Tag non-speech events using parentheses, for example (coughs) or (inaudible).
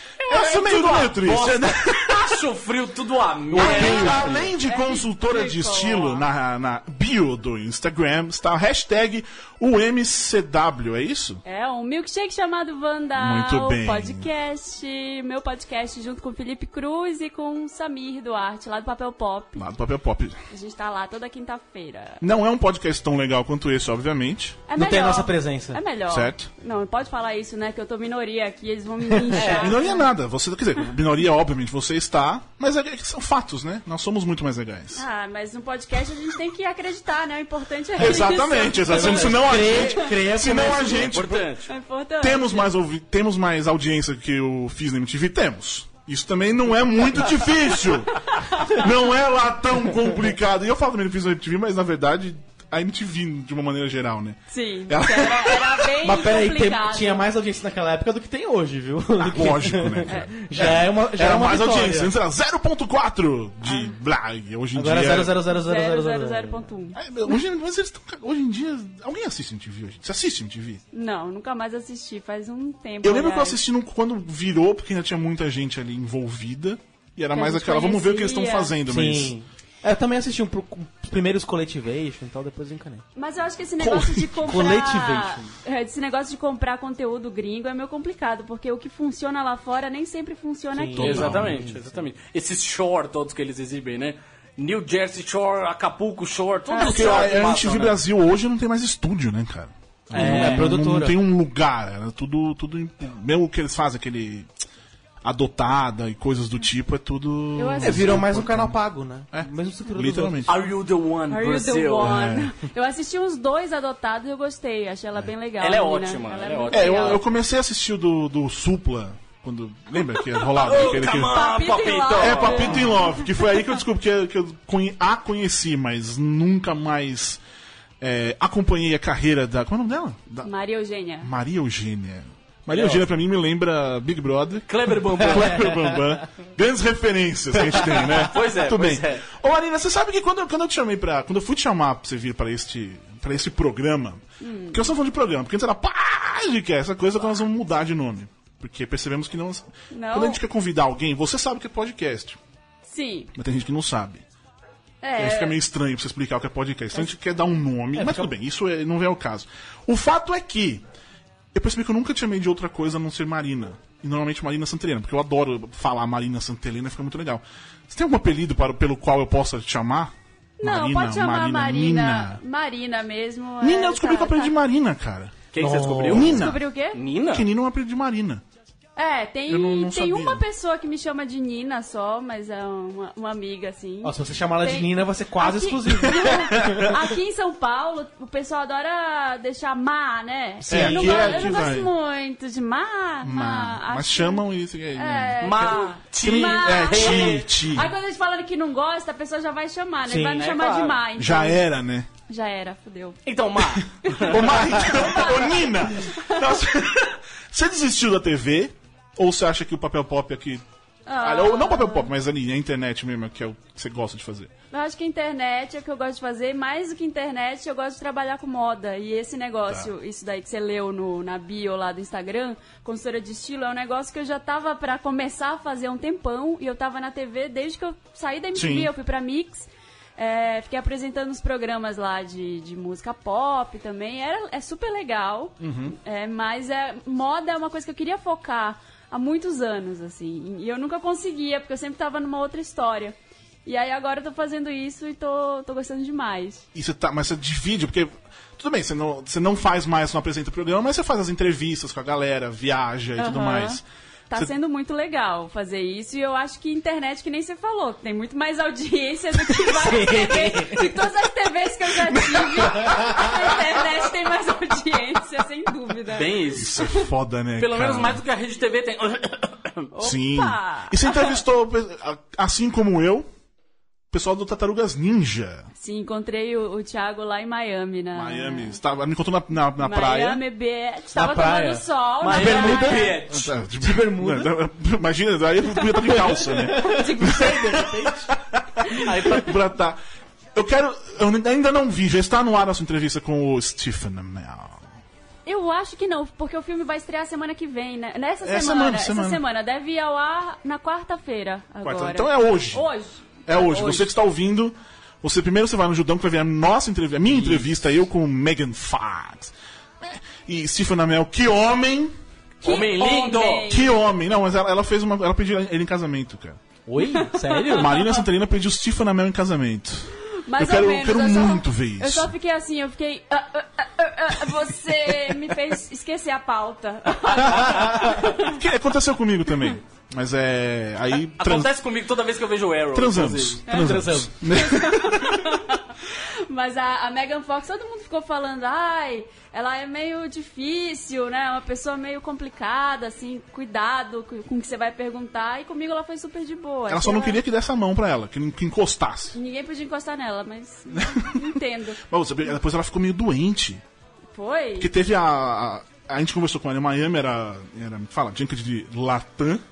Eu acho meio, meio triste. né? Acho frio tudo a merda. É. Além, além de consultora de estilo, na, na bio do Instagram está a hashtag UMCW, é isso? É um milkshake chamado Vandal. Muito bem. Podcast. Meu podcast junto com o Felipe Cruz e com o Samir Duarte, lá do Papel Pop. Lá do Papel Pop. A gente tá lá toda quinta-feira. Não é um podcast tão legal quanto esse, obviamente. É Não tem a melhor. nossa presença. É melhor. Certo. Não, pode falar isso, né? Que eu tô minoria aqui, eles vão me linchar. Minoria é nada, você, quer dizer, minoria obviamente você está, mas é que são fatos, né? Nós somos muito mais legais. Ah, mas no podcast a gente tem que acreditar, né? O importante é Exatamente, isso. exatamente. Senão a gente, Creia senão a É gente importante. É importante. temos mais ouvi- temos mais audiência que o Fiz na MTV temos. Isso também não é muito difícil. Não é lá tão complicado. E eu falo também do Fiz na MTV, mas na verdade a MTV de uma maneira geral, né? Sim. Ela- Era, era bem Mas peraí, tem- complicado. tinha mais audiência naquela época do que tem hoje, viu? Lógico, né? cara? já é uma, já é Era uma mais vitória. audiência. Então, Antes era 0.4 de blá, e hoje em Agora dia. 00000. 000.1. É, meu, Hoje, mas eles tão- hoje em dia. Alguém assiste MTV hoje? Você assiste MTV? Não, nunca mais assisti, faz um tempo. Eu lembro que eu aliás. assisti num- quando virou, porque ainda tinha muita gente ali envolvida. E era Que a mais gente aquela, vamos ver o que eles estão conhecia. fazendo, Sim. Eu também assisti um pro, com os primeiros Collectivation e tal, depois eu encanei. Mas eu acho que esse (laughs) negócio de comprar. Collectivation. É, Esse negócio de comprar conteúdo gringo é meio complicado, porque o que funciona lá fora nem sempre funciona é. aqui. Exatamente, exatamente. Esses shore todos que eles exibem, né? New Jersey Shore, Acapulco Shore, mas. É, todos os Porque shores a, a passam, MTV né? Brasil hoje não tem mais estúdio, né, cara? É, não, é produtora. Não tem um lugar, era tudo, tudo. em- Mesmo que eles fazem aquele. Adotada e coisas do tipo, é tudo. Eu assisti. É, virou mais um canal pago, né? É, Mesmo estrutura dos literalmente. Are You The One, Are you Brasil. the one? É. Eu assisti uns dois adotados e eu gostei, achei ela bem legal. Ela é menina. ótima, ela é muito ótima. É, eu, legal. eu comecei a assistir o do, do Supla, quando. Lembra que (laughs) rolava Oh, aquele que. Come on, Papito papito. e É, Papito in Love, que foi aí que eu descobri que eu, que eu conhe- a conheci, mas nunca mais é, acompanhei a carreira da. Como é o nome dela? Da Maria Eugênia. Maria Eugênia. Maria Eugênia, pra mim, me lembra Big Brother. Kleber Bambu. Kleber Bambam. (laughs) Grandes referências que a gente tem, (laughs) né? Pois é, Muito pois bem. é. Ô, Marina, você sabe que quando, eu- quando eu te chamei pra. Quando eu fui te chamar pra você vir pra este, pra este programa. Porque eu só falo de programa, porque antes era podcast, essa coisa que nós vamos mudar de nome. Porque percebemos que não. Não. Quando a gente quer convidar alguém, você sabe que é podcast. Sim. Mas tem gente que não sabe. Aí É. fica meio estranho pra você explicar o que é podcast. Então a gente quer dar um nome, mas tudo bem, isso é- não é o caso. O fato é que eu percebi que eu nunca te chamei de outra coisa a não ser Marina. E normalmente Marina Santelena, porque eu adoro falar Marina Santelena, fica muito legal. Você tem algum apelido para- pelo qual eu possa te chamar? Não, pode chamar Marina. Nina. Marina, mesmo. é, Nina, eu descobri tá- que eu aprendi tá. Marina, cara. Quem que você descobriu? Nina. Descobriu o quê? Nina? Que Nina é um apelido de Marina. É, tem, Eu não- não tem sabia. uma pessoa que me chama de Nina só, mas é uma, uma amiga, assim. Ó, se você chamar ela de Tem- Nina, vai ser quase Aqui- exclusivo. (laughs) Aqui em São Paulo, o pessoal adora deixar má, né? Sim, eu não, aqui go- é- eu aqui não vai. gosto muito de má, má. Ma- Mas Ah, acho- chamam isso. É, É, Ma- Ti- Ma- é, ti, ti. Aí quando eles falam que não gosta, a pessoa já vai chamar, né? Sim. vai me É, chamar claro. de má. Então, Já era, né? Já era, fudeu. Então, Ma, Ô, Mari, (laughs) então, ô, Nina, nossa, (laughs) você desistiu da TV? Ou você acha que o papel pop aqui. Ah, não, não o papel pop, mas ali, a internet mesmo, que é o que você gosta de fazer. Eu acho que internet é o que eu gosto de fazer. Mais do que internet, eu gosto de trabalhar com moda. E esse negócio, isso daí que você leu no, na bio lá do Instagram, consultora de estilo, é um negócio que eu já tava pra começar a fazer há um tempão. E eu tava na TV desde que eu saí da MTV, Sim. eu fui pra Mix. é, fiquei apresentando os programas lá de, de música pop também. Era, é super legal. É, mas é, moda é uma coisa que eu queria focar há muitos anos, assim. E eu nunca conseguia, porque eu sempre tava numa outra história. E aí agora eu tô fazendo isso e tô, tô gostando demais. E você tá, mas você divide, porque. Tudo bem, você não, você não faz mais, não apresenta o programa, mas você faz as entrevistas com a galera, viaja e tudo Aham. mais. Tá Você- sendo muito legal fazer isso e eu acho que internet, que nem você falou, tem muito mais audiência do que várias TVs. De todas as TVs que eu já tive, a internet tem mais audiência, sem dúvida. Bem isso. Isso é foda, né? Pelo menos cara? mais um do que a rede TV tem. (coughs) Sim. Opa! E você entrevistou, assim como eu, o pessoal do Tartarugas Ninja, Sim, encontrei o, o Thiago lá em Miami, na Miami. Estava, me encontrou na, na, na praia. Miami Beach. Tava praia. tomando sol. né? Mas na bermuda- praia. Tá, De, bermuda. Imagina, aí eu podia estar (laughs) de calça, né? aí pra, pra tá. Eu quero. Eu ainda não vi, já está no ar a sua entrevista com o Stephen Amell. Eu acho que não, porque o filme vai estrear semana que vem, né? Nessa É semana, semana, Essa semana. semana. Deve ir ao ar na quarta-feira agora. Quarta- Então é hoje. Hoje. É hoje. Você que está ouvindo, você primeiro você vai no Judão que vai ver a nossa entrevista, a minha entrevista eu com Megan Fox. E Stephen Amell, que homem! Que Homem lindo! Que homem! Não, mas ela, ela fez uma. Ela pediu ele em casamento, (laughs) cara. Oi? Sério? Marina Santelina pediu Stephen Amell em casamento. Mais Eu quero- ou eu menos, quero só- muito ver Eu isso. só fiquei assim, eu fiquei. "Ah, ah, ah, ah, ah", você me fez esquecer a pauta. (laughs) Que aconteceu comigo também. Mas é. Aí. trans- Acontece comigo toda vez que eu vejo o Arrow. transamos. É, inclusive. Transamos. Mas a, a Megan Fox, todo mundo ficou falando, ai, ela é meio difícil, né? Uma pessoa meio complicada, assim, cuidado com com o que você vai perguntar. E comigo ela foi super de boa. Então, Ela só não queria que desse a mão pra ela, que, não- que encostasse. Ninguém podia encostar nela, mas entendo. Mas você- depois ela ficou meio doente. Foi? Porque teve a. A, a gente conversou com ela em Miami, era. era fala, Junket de Latam.